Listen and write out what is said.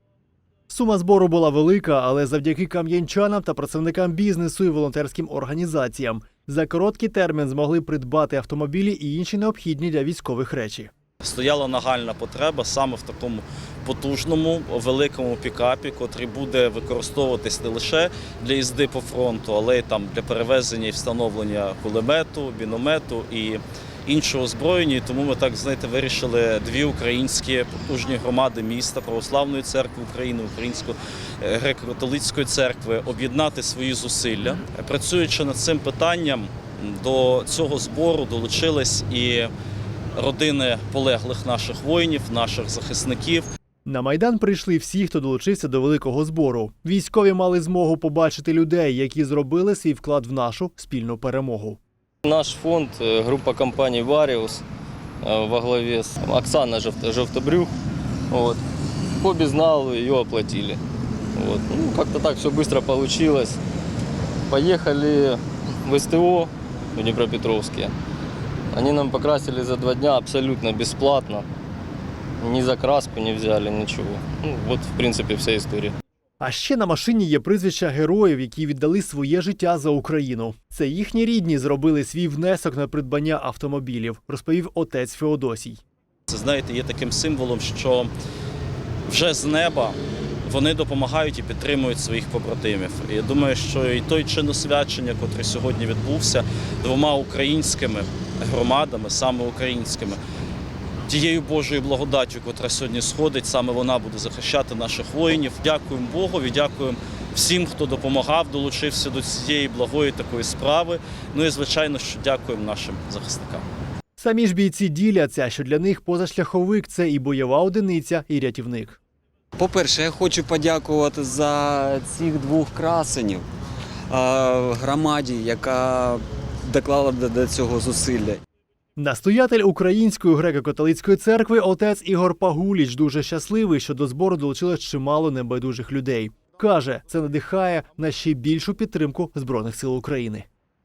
Сума збору була велика, але завдяки кам'янчанам та працівникам бізнесу і волонтерським організаціям за короткий термін змогли придбати автомобілі і інші необхідні для військових речі. Стояла нагальна потреба саме в такому потужному великому пікапі, котрий буде використовуватись не лише для їзди по фронту, але й там для перевезення і встановлення кулемету, міномету і іншого озброєння. І Тому ми так знаєте вирішили дві українські потужні громади міста Православної церкви України, Української е, греко-католицької церкви об'єднати свої зусилля. Працюючи над цим питанням, до цього збору долучились і родини полеглих наших воїнів, наших захисників. На майдан прийшли всі, хто долучився до великого збору. Військові мали змогу побачити людей, які зробили свій вклад в нашу спільну перемогу. Наш фонд, группа компаний «Вариус» во главе с Оксаной Жовт- Жовтобрюх, вот, по безналу ее оплатили. Вот. Ну, как-то так все быстро получилось. Поехали в СТО в Днепропетровске. Они нам покрасили за два дня абсолютно бесплатно. Ни за краску не взяли, ничего. Ну, вот, в принципе, вся история. А ще на машині є прізвища героїв, які віддали своє життя за Україну. Це їхні рідні зробили свій внесок на придбання автомобілів, розповів отець Феодосій. Це знаєте, є таким символом, що вже з неба вони допомагають і підтримують своїх побратимів. І я думаю, що і той чин освячення, котрий сьогодні відбувся двома українськими громадами, саме українськими. Тією Божою благодаттю, котра сьогодні сходить, саме вона буде захищати наших воїнів. Дякуємо Богові, дякуємо всім, хто допомагав, долучився до цієї благої такої справи. Ну і звичайно, що дякуємо нашим захисникам. Самі ж бійці діляться, що для них позашляховик це і бойова одиниця, і рятівник. По-перше, я хочу подякувати за цих двох красенів е, громаді, яка доклала до- до цього зусилля. Настоятель Української греко-католицької церкви отець Ігор Пагуліч дуже щасливий, що до збору долучилось чимало небайдужих людей. Каже, це надихає на ще більшу підтримку збройних сил України.